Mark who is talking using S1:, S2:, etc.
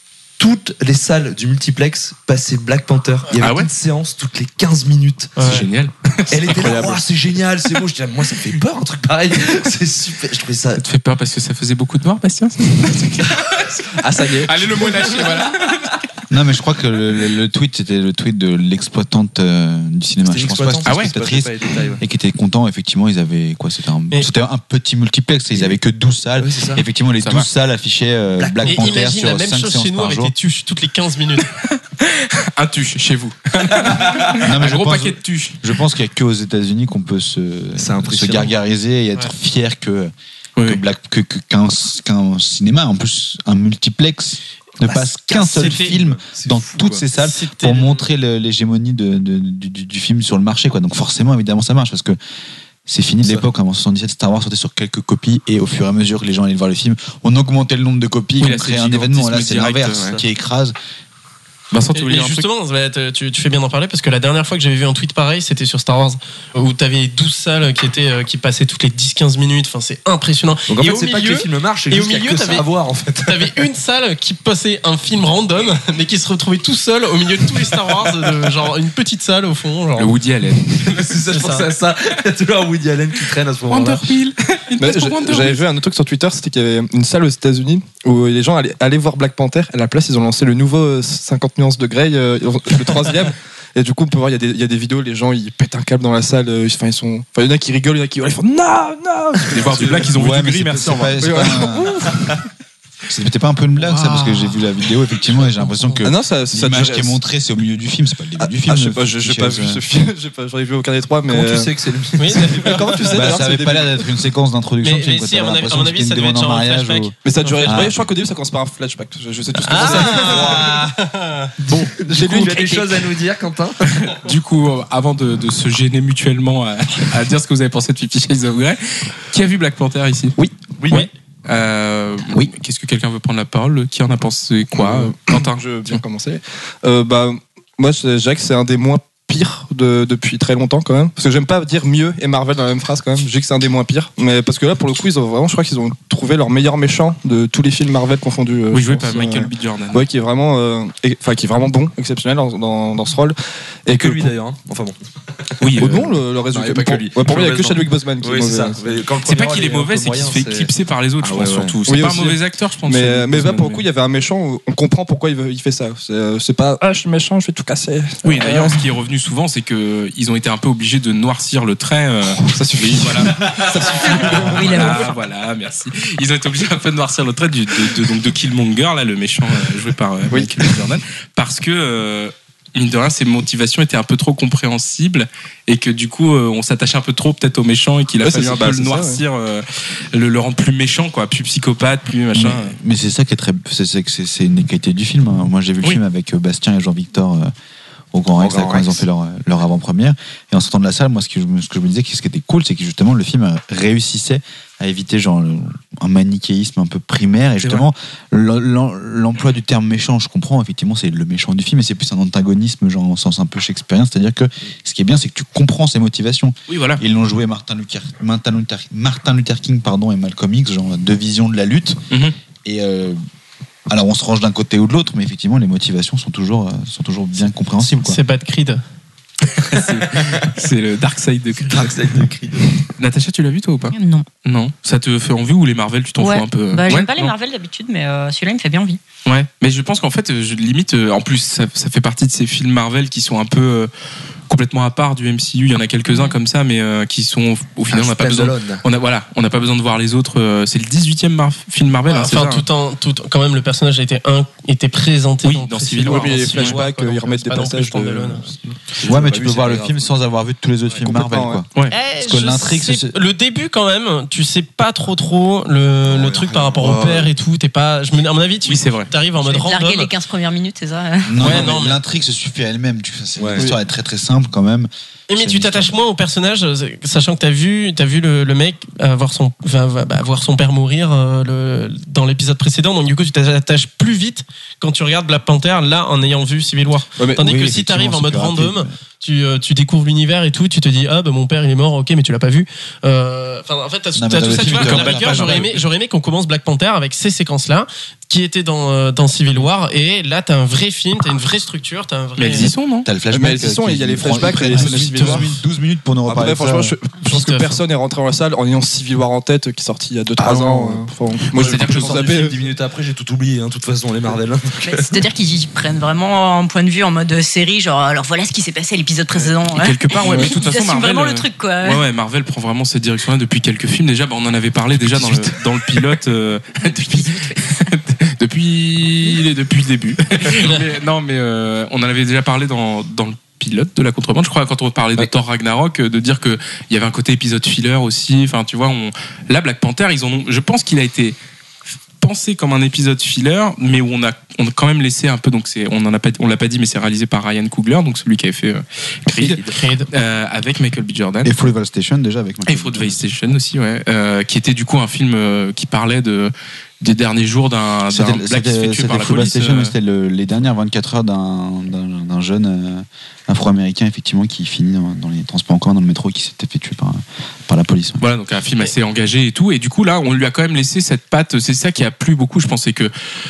S1: toutes les salles du multiplex passaient Black Panther. Il y avait
S2: Ah ouais
S1: une séance toutes les 15 minutes.
S2: C'est génial.
S1: Elle était là, Ouah, c'est génial, c'est beau. Je dis, ah, moi, ça me fait peur, un truc pareil. c'est super. Je trouvais ça.
S2: Ça te fait peur parce que ça faisait beaucoup de morts, Bastien ça
S3: Ah, ça y est.
S2: Allez, le mot lâché, voilà.
S4: Non, mais je crois que le, le- le tweet c'était le tweet de l'exploitante euh, du cinéma.
S1: c'était
S4: Je pense pas que
S1: exploitant,
S4: c'était
S2: Ah
S4: une
S2: ouais,
S1: je sais pas, j'ai
S4: spectatrice
S1: pas les détails, ouais.
S4: et qui était content. Effectivement, ils avaient quoi C'était un,
S5: Mais-
S4: c'était un petit multiplex. Ils avaient que 12 salles.
S1: Ouais, c'est ça.
S4: Et Effectivement, les
S2: Ça
S4: 12
S2: va.
S4: salles affichaient euh, Black,
S5: Et
S4: Panther
S5: imagine la
S4: sur
S5: même
S4: 5
S5: chose chez
S4: séances
S5: nous
S4: par
S5: avec
S4: jour.
S5: les tuches toutes les 15 minutes.
S2: Un tuche chez vous. Ah,
S4: Non,
S2: Un
S4: mais je
S2: gros
S4: pense,
S2: paquet de tuches.
S4: je pense qu'il n'y a que aux États-Unis qu'on peut se,
S1: C'est
S4: se
S1: impressionnant.
S4: gargariser et être
S5: Ouais.
S4: fier que, que
S2: Oui.
S4: Black- que- que- qu'un qu'un cinéma, en plus un multiplex, ne
S1: Bah,
S4: passe
S1: c'est-
S4: qu'un seul
S5: c'était-
S4: film
S1: C'est
S4: dans
S1: fou,
S4: toutes
S1: quoi.
S4: ces salles
S5: C'était
S4: pour
S5: le-
S4: montrer le- l'hégémonie de- de- du, du- du film sur le marché. Quoi. Donc forcément, évidemment, ça marche parce que c'est fini de
S1: Ça.
S4: l'époque. hein. En 77, Star Wars sortait sur quelques copies et au fur et à mesure que les gens allaient voir le film, on augmentait le nombre de copies,
S2: Oui, là,
S4: on
S2: c'est
S4: créait un
S2: gigantisme
S4: événement. Là, c'est
S2: direct,
S4: l'inverse
S2: ouais.
S4: qui écrase.
S2: Vincent, tu
S5: Et-
S2: voulais
S5: et
S2: dire un truc
S5: justement, bah, te- tu, tu fais bien d'en parler parce que la dernière fois que j'avais vu un tweet pareil, c'était sur Star Wars où t'avais 12 salles qui étaient euh, qui passaient toutes les 10-15 minutes. Enfin, c'est impressionnant.
S1: Donc en
S5: et
S1: fait,
S5: au
S1: c'est pas que
S5: milieu,
S1: les films marchent, c'est
S5: et au
S1: juste qu'il y a
S5: milieu,
S1: que ça
S5: t'avais-
S1: à voir en fait.
S5: T'avais une salle qui passait un film random, mais qui se retrouvait tout seul au milieu de tous les Star Wars, de, genre une petite salle au fond. Genre.
S2: Le Woody Allen.
S1: c'est ça, je
S5: C'est
S1: pensais
S5: ça.
S1: à ça. Il y a toujours un Woody Allen qui traîne à ce moment-là.
S2: Wheel. Une
S3: Bah,
S2: place pour Wonder
S3: j'ai- J'avais
S2: Wheel.
S3: vu un autre truc sur Twitter, c'était qu'il y avait une salle aux États-Unis où les gens allaient, allaient voir Black Panther. À la place, ils ont lancé le nouveau euh, 50 nuances de Grey, euh, le troisième. Et du coup, on peut voir, il y, a des- il y a des vidéos, les gens ils pètent un câble dans la salle. euh, Enfin, ils sont. Enfin, il y en a qui rigolent, il y en a qui. Ils font non, non
S2: Les voir du black, ils ont
S4: Ouais,
S2: vu du
S4: mais
S2: gris,
S4: c'est pas-
S2: merci.
S4: c'est
S2: au revoir.
S4: pas- c'est pas un- C'était pas un peu une blague, ça, parce que j'ai vu la vidéo, effectivement, et j'ai l'impression que
S3: Ah non, ça, ça
S4: l'image
S3: durait-
S4: qui est montrée, c'est au milieu du film, c'est pas le début
S3: Ah,
S4: du film.
S3: ah, je sais
S4: le
S3: pas, je- j'ai pas
S4: cliché,
S3: vu
S4: ça.
S3: ce film, j'ai pas- j'en ai vu aucun des trois, mais.
S1: Comment tu sais que c'est le
S5: Oui, ça fait peur.
S3: Comment tu sais
S4: Bah,
S3: d'ailleurs,
S4: ça
S3: c'est
S4: avait
S3: le
S4: pas
S3: début
S4: l'air d'être une séquence d'introduction
S5: Mais-
S4: du film.
S5: mais
S4: quoi.
S5: si, à
S4: T'avais
S5: mon avis-
S4: l'impression
S5: à mon avis,
S4: qu'il
S5: ça devait
S4: demande
S5: être
S4: en
S5: genre un
S4: mariage
S5: flashback.
S4: ou-
S3: Mais ça durait.
S4: Ah.
S3: ouais, je crois qu'au début, ça commence par un flashback. Je, je sais tout ce que
S5: Ah
S3: c'est. J'ai lu
S1: Tu as des choses à nous dire, Quentin
S2: Du coup, euh, avant de, de se gêner mutuellement à, à dire ce que vous avez pensé de Fifty Shades of Grey, qui a vu Black Panther ici
S3: Oui.
S2: Oui.
S5: Oui.
S2: Euh,
S4: Oui.
S2: Qu'est-ce que quelqu'un veut prendre la parole Qui en a pensé quoi
S3: Euh,
S2: Quentin
S3: Je vais bien commencer. Euh, bah, moi, je dirais que c'est un des moins pires de- depuis très longtemps quand même. Parce que j'aime pas dire mieux et Marvel dans la même phrase quand même. Je dis que c'est un des moins pires. Mais parce que là, pour le coup, ils ont vraiment, je crois qu'ils ont trouvé leur meilleur méchant de tous les films Marvel confondus. euh,
S2: Oui,
S3: je
S2: joué
S3: pense,
S2: par Michael
S3: euh,
S2: B. Jordan.
S3: Ouais, qui est vraiment, euh, et- enfin, qui est vraiment bon, exceptionnel dans, dans, dans ce rôle. Et
S1: Que
S3: que
S1: lui d'ailleurs. hein. Enfin bon.
S2: Oui,
S3: Oh
S2: euh,
S3: non, le, le résultat.
S1: il y a pas que lui.
S3: Ouais, pour moi, il y a que
S1: Mauvaise
S3: Chadwick Boseman qui est
S1: Oui, hein. c'est
S3: mauvais.
S1: ça. Mais quand le
S2: C'est pas
S1: premier
S2: qu'il est
S1: rôle
S2: mauvais,
S1: un peu
S2: c'est qu'il se fait
S1: moyen, c'est-
S2: éclipser par les autres,
S1: Ah
S2: je
S1: ouais,
S2: pense,
S1: ouais.
S2: surtout. C'est
S3: Oui,
S2: pas un
S3: aussi.
S2: mauvais acteur, je pense.
S3: Mais,
S2: euh,
S3: mais là, pour le coup,
S2: mais-
S3: il y avait un méchant où on comprend pourquoi il, veut- il fait ça. C'est euh, c'est pas Euh, Ah, je suis méchant, je vais tout casser.
S2: Oui, d'ailleurs, ce qui est revenu souvent, c'est que ils ont été un peu obligés de noircir le trait. euh,
S3: Oh, ça suffit.
S2: Oui, voilà. Ah,
S6: Oui, la
S2: voilà, voilà, merci. Ils ont été obligés un peu de noircir le trait du, de, de- donc de Killmonger, là, le méchant euh, joué par euh,
S3: Oui.
S2: Michael B. Jordan, parce que. euh, Mine de rien, ses motivations étaient un peu trop compréhensibles et que du coup, euh, on s'attache un peu trop peut-être au méchant et qu'il a
S3: Ouais,
S2: fallu
S3: c'est-
S2: un
S3: bah,
S2: peu le
S3: c'est ça, ouais.
S2: noircir, euh, le, le rendre plus méchant, quoi, plus psychopathe, plus machin.
S4: Mais, mais c'est ça qui est très. C'est, c'est, c'est- c'est une qualité du film. hein. Moi, j'ai vu le
S2: Oui.
S4: film avec euh, Bastien et Jean-Victor euh, au Grand Rex, là, quand ils ont fait leur, euh, leur avant-première. Et en sortant de la salle, moi, ce que je, me- ce que je me disais, ce qui était cool, c'est que justement, le film euh, réussissait à éviter genre le- un manichéisme un peu primaire. Et
S2: C'est
S4: justement, l'en- l'en- l'emploi du terme méchant, je comprends, effectivement, c'est le méchant du film, mais c'est plus un antagonisme, genre en sens un peu shakespearien. C'est-à-dire que ce qui est bien, c'est que tu comprends ses motivations.
S2: Oui, voilà.
S4: Ils l'ont joué Martin Luther, Martin Luther, Martin Luther King pardon, et Malcolm X, genre deux visions de la lutte.
S2: Mhm.
S4: Et euh, alors on se range d'un côté ou de l'autre, mais effectivement les motivations sont toujours, euh, sont toujours bien compréhensibles. Quoi.
S5: C'est Bad Creed.
S2: C'est le Dark Side de Creed.
S1: Dark Side de Creed.
S2: Natacha, tu l'as vu toi ou pas
S6: Non.
S2: Non. Ça te fait envie ou les Marvel, tu t'en
S6: Ouais.
S2: fous un peu euh,
S6: Bah, j'aime
S2: ouais,
S6: pas les
S2: non
S6: Marvel d'habitude, mais euh, celui-là, il me fait bien envie.
S2: Ouais, mais je pense qu'en fait, euh, je, limite, euh, en plus, ça, ça fait partie de ces films Marvel qui sont un peu euh, complètement à part du MCU. Il y en a quelques-uns comme ça, mais euh, qui sont au final,
S1: Ah,
S2: on n'a pas besoin.
S1: Standalone.
S2: On a voilà, on n'a pas besoin de voir les autres. euh, c'est le 18e Mar- film Marvel. hein, c'est
S5: enfin,
S2: ça, hein.
S5: tout en, tout, quand même, le personnage a été, un, était présenté
S2: Oui,
S5: dans,
S2: dans
S5: le
S2: Civil
S5: film,
S2: War,
S5: dans
S2: oui,
S5: Civil
S2: les
S5: War,
S3: flashbacks,
S5: quoi,
S3: euh, ils
S5: donc
S3: remettent
S5: c'est pas
S3: des
S5: non plus
S3: passages de-
S5: standalone.
S4: ouais, mais
S1: pas
S4: tu
S1: vu,
S4: peux
S1: hein.
S4: voir
S1: c'est pas
S4: le
S1: grave.
S4: film sans avoir vu tous les autres films Marvel.
S3: complètement,
S4: Quoi.
S5: Parce
S4: que l'intrigue, c'est-
S5: le début quand même, tu sais pas trop trop le, le
S1: Ouais,
S5: truc
S1: ouais,
S5: par rapport
S1: ouais.
S5: au père et tout. T'es pas, je me- à mon avis, tu
S2: Oui, c'est vrai.
S5: arrives en mode
S6: Larguer
S5: random.
S6: les 15 premières minutes, c'est ça
S4: Non, non,
S5: Ouais,
S4: mais
S5: non, mais-
S4: l'intrigue se suffit à elle-même. tu vois, c'est-
S1: Ouais.
S4: L'histoire est très très simple quand même.
S5: Et mais
S4: C'est
S5: tu
S4: une
S5: t'attaches
S4: histoire.
S5: moins au personnage, euh, sachant que t'as vu, t'as vu le, le mec euh, voir son, enfin, va- bah, voir son père mourir euh, le, dans l'épisode précédent. Donc du coup, tu t'attaches plus vite quand tu regardes Black Panther là en ayant vu Civil War.
S3: Ouais, mais-
S5: Tandis
S4: Oui,
S5: que si t'arrives en
S4: effectivement,
S5: mode
S4: c'est plus
S5: random,
S4: rapide.
S5: tu, euh, tu découvres l'univers et tout, tu te dis ah bah mon père il est mort, ok mais tu l'as pas vu. Euh, Enfin en fait t'as
S4: Non, mais
S5: t'as
S4: dans
S5: tout
S4: le
S5: ça. Tu
S4: film,
S5: vois,
S4: il
S5: à la
S4: t'emmène
S5: rigueur,
S4: pas
S5: j'aurais
S4: mal.
S5: aimé, j'aurais aimé qu'on commence Black Panther avec ces séquences là qui étaient dans euh, dans Civil War et là t'as un vrai film, t'as une vraie structure, t'as un vrai.
S2: Mais elles y sont, non
S4: T'as le
S3: Mais
S4: flashback.
S3: elles y sont,
S4: euh, qui-
S3: il y a les
S4: qui prend-
S3: flashbacks,
S4: ils prennent
S3: les scènes de
S4: 12
S3: Civil War.
S4: minutes- 12 minutes pour nous reparler.
S3: Après,
S4: de ça.
S3: Ah, bah, franchement, je, je pense que
S5: Christophe.
S3: personne est rentré dans la salle en ayant Civil War en tête, euh, qui est sorti il y a 2-3
S4: Ah non.
S3: ans. euh, enfin, moi, je
S2: c'est-à-dire que je
S3: pense
S2: sors
S3: zapper, euh,
S1: 10 minutes après, j'ai tout oublié, hein, de toute façon, les Marvel.
S6: C'est-à-dire qu'ils y prennent vraiment un point de vue en mode série, genre alors voilà ce qui s'est passé à l'épisode précédent.
S2: Et quelque part, ouais, mais de toute
S6: Ils
S2: façon,
S6: assument
S2: Marvel,
S6: vraiment
S2: euh,
S6: le truc, quoi.
S2: Ouais, ouais, Marvel prend vraiment cette direction-là depuis quelques films. Déjà, bah, on en avait parlé déjà dans le, dans le pilote. euh, depuis, depuis, il est depuis le début. Mais, non, mais euh, on en avait déjà parlé dans, dans le pilote de la contrebande, je crois, quand on parlait de Thor Ragnarok, euh, de dire qu'il y avait un côté épisode filler aussi. Enfin, tu vois, on... là, Black Panther, ils en ont... je pense qu'il a été pensé comme un épisode filler, mais où on a, on a quand même laissé un peu. Donc, c'est, on en a pas, on l'a pas dit, mais c'est réalisé par Ryan Coogler, donc celui qui avait fait euh, Creed, euh, avec Michael B. Jordan.
S4: Et Fruitvale Station déjà avec
S2: Et Fruitvale Station aussi, ouais, euh, qui était du coup un film euh, qui parlait de des derniers jours d'un Hein, d'un
S4: C'était-
S2: black qui se fait
S4: C'était
S2: tuer par
S4: c'était
S2: la
S4: Fruitvale
S2: police.
S4: Station,
S2: euh,
S4: mais c'était le- les dernières 24 heures d'un- d'un d'un jeune euh, afro-américain, effectivement, qui finit dans, dans les transports en commun, dans le métro, et qui s'était fait tuer par, par la police. ouais.
S2: Voilà, donc un film assez engagé et tout. Et du coup, là, on lui a quand même laissé cette patte. C'est ça qui a plu beaucoup. Je pensais que,